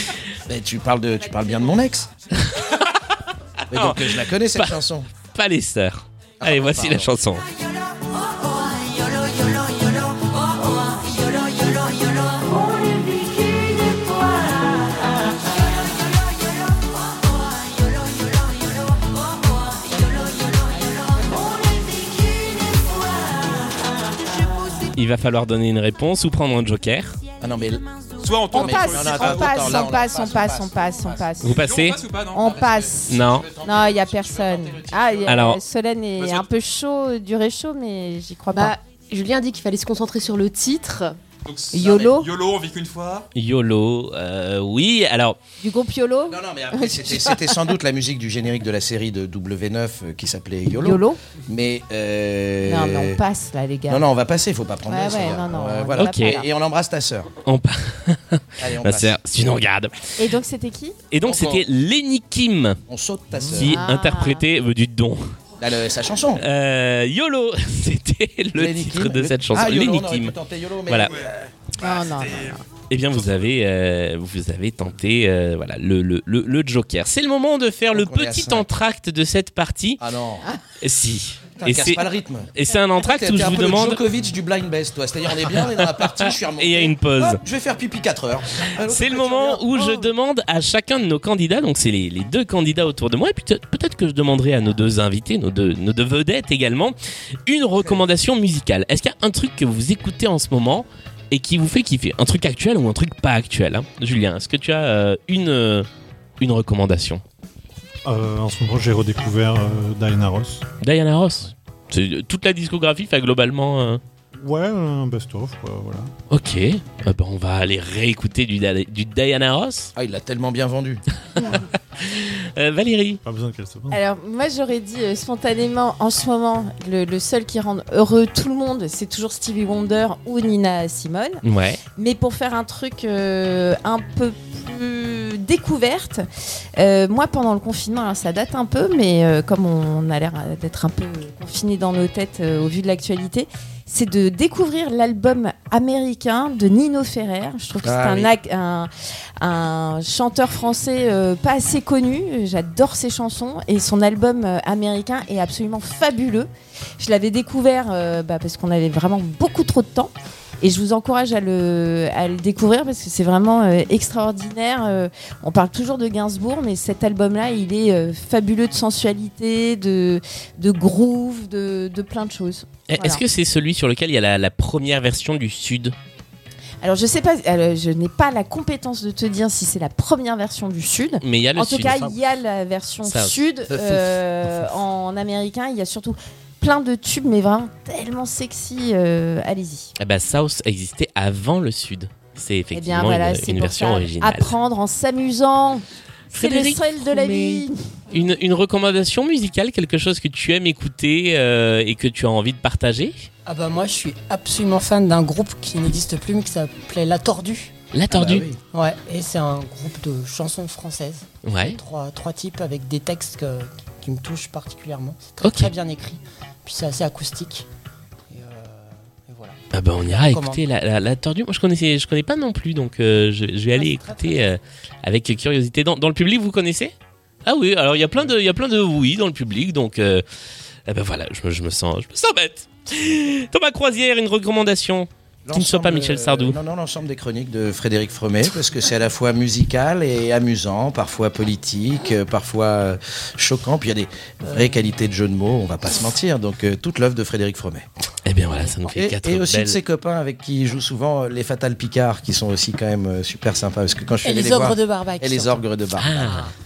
Mais tu parles, de, tu parles bien de mon ex. mais donc, euh, je la connais cette Pas- chanson. Pas les sœurs. Ah, Allez, voici pardon. la chanson. Il va falloir donner une réponse ou prendre un joker. Ah non, mais Soit on On tombe. passe, non, non, attends, on passe, attends, là, on on passe, on passe, passe, on on passe, on passe. Vous Sinon, on passez passe ou pas, non On passe. Non. Non, il n'y a personne. Ah, y a- Alors- Solène est Monsieur- un peu chaud, duré chaud, mais j'y crois Bah, pas. Julien dit qu'il fallait se concentrer sur le titre Donc, YOLO YOLO, on vit qu'une fois. YOLO. euh, oui, alors. Du groupe YOLO Non, non, mais après, c'était c'était sans doute la musique du générique de la série de W9 euh, qui s'appelait YOLO. YOLO Mais. euh, Non, mais on passe là, les gars. Non, non, on va passer, il faut pas prendre Ouais, le risque, ouais, les gars. non, non, Euh, on voilà. va pas là. Et, et on embrasse ta sœur. On passe. Allez, Bah, on Ma passe. sœur, si tu nous regardes. Et donc, c'était qui Et donc, Encore. c'était Lenny Kim On saute ta sœur. qui Ah. interprétait euh, du don. Là, le- sa chanson. Euh, YOLO, c'était le Lenny titre Kim. de cette chanson. Ah, YOLO, Lenny on aurait Kim. pu tenter YOLO, mais- Voilà. Non, non, non. Eh bien, vous avez, euh, vous avez tenté euh, voilà, le, le, le, le Joker. C'est le moment de faire le Donc, on est à petit cinq. entracte de cette partie. Ah non, Si. putain, Et casse c'est, pas le rythme. et c'est un entracte T'es où t'es je un vous peu le demande. Djokovic du blind best, toi. C'est-à-dire, on est bien, on est dans la partie, je suis remonté. Et il y a une pause. Hop, je vais faire pipi 4 heures. Ah, l'autre, C'est le après, tu moment reviens. où Oh, je demande à chacun de nos candidats, donc c'est les, les deux candidats autour de moi, et puis peut- peut-être que je demanderai à nos deux invités, nos deux, nos deux vedettes également, une recommandation musicale. Est-ce qu'il y a un truc que vous écoutez en ce moment et qui vous fait kiffer Un truc actuel ou un truc pas actuel hein Julien, est-ce que tu as euh, une, euh, une recommandation Euh, en ce moment, j'ai redécouvert euh, Diana Ross. Diana Ross. C'est- euh, Toute la discographie fait globalement. euh, Ouais, un best-of, quoi, voilà. Ok, Ah bah, on va aller réécouter du, Dali- du Diana Ross. Ah, il l'a tellement bien vendu. Euh, Valérie, Pas besoin qu'elle se vende. Alors, moi, j'aurais dit euh, spontanément, en ce moment, le, le seul qui rend heureux tout le monde, c'est toujours Stevie Wonder ou Nina Simone. ouais. Mais pour faire un truc euh, un peu plus découverte, euh, moi, pendant le confinement, alors, ça date un peu, mais euh, comme on a l'air euh, d'être un peu confiné dans nos têtes euh, au vu de l'actualité, c'est de découvrir l'album américain de Nino Ferrer. Je trouve que c'est Ah un oui. ac- un, un chanteur français euh, pas assez connu. J'adore ses chansons et son album euh, américain est absolument fabuleux. Je l'avais découvert euh, bah, parce qu'on avait vraiment beaucoup trop de temps. Et je vous encourage à le, à le découvrir parce que c'est vraiment euh, extraordinaire. Euh, on parle toujours de Gainsbourg, mais cet album-là, il est euh, fabuleux de sensualité, de, de groove, de, de plein de choses. Eh, Voilà. Est-ce que c'est celui sur lequel il y a la, la première version du Sud Alors je sais pas, alors, je n'ai pas la compétence de te dire si c'est la première version du Sud. Mais il y a le en Sud. tout cas, il y a la version Ça, Sud the euh, en américain. Il y a surtout plein de Eh tubes, mais vraiment tellement sexy. euh, Allez-y. ben, Ah bah, South existait avant le Sud. C'est Eh effectivement bien voilà, une- c'est une, pour version ça. originale. Apprendre en s'amusant. C'est le Frédéric seul de la Fromet. vie. Une, une recommandation musicale, quelque chose que tu aimes écouter euh, et que tu as envie de partager Ah bah moi je suis absolument fan d'un groupe qui n'existe plus mais qui s'appelait La Tordue. La Ah bah tordue. oui. Ouais, et c'est un groupe de chansons françaises. Ouais. Trois, trois types avec des textes que- qui me touchent particulièrement. C'est très, Ok. très bien écrit. Puis c'est assez acoustique. Et, euh, et voilà. Ah bah on ira Comment écouter la, la, la tordue. Moi je connaissais, je connais pas non plus, donc euh, je, je vais aller c'est très, très écouter euh, avec curiosité. Dans, dans le public, vous connaissez Ah oui. Alors il y a plein de, il y a plein de oui dans le public, donc euh, eh ben voilà, je, me- je me sens, je me sens bête. Thomas Croisière, une recommandation. Qui ne soit pas L'ensemble, Michel euh, Sardou. non, non, l'ensemble des chroniques de Frédéric Fromet, parce que c'est à la fois musical et amusant, parfois politique, euh, parfois euh, choquant. Puis il y a des vraies qualités de jeu de mots, on va pas se mentir. Donc euh, toute l'œuvre de Frédéric Fromet. Eh bien voilà, ça nous fait Et, quatre et aussi belles. de ses copains avec qui il joue souvent euh, les Fatal Picard, qui sont aussi quand même euh, super sympas. Parce que quand je suis Et allé les ogres voir, de Barbac. et les surtout. orgues de bar. Ah,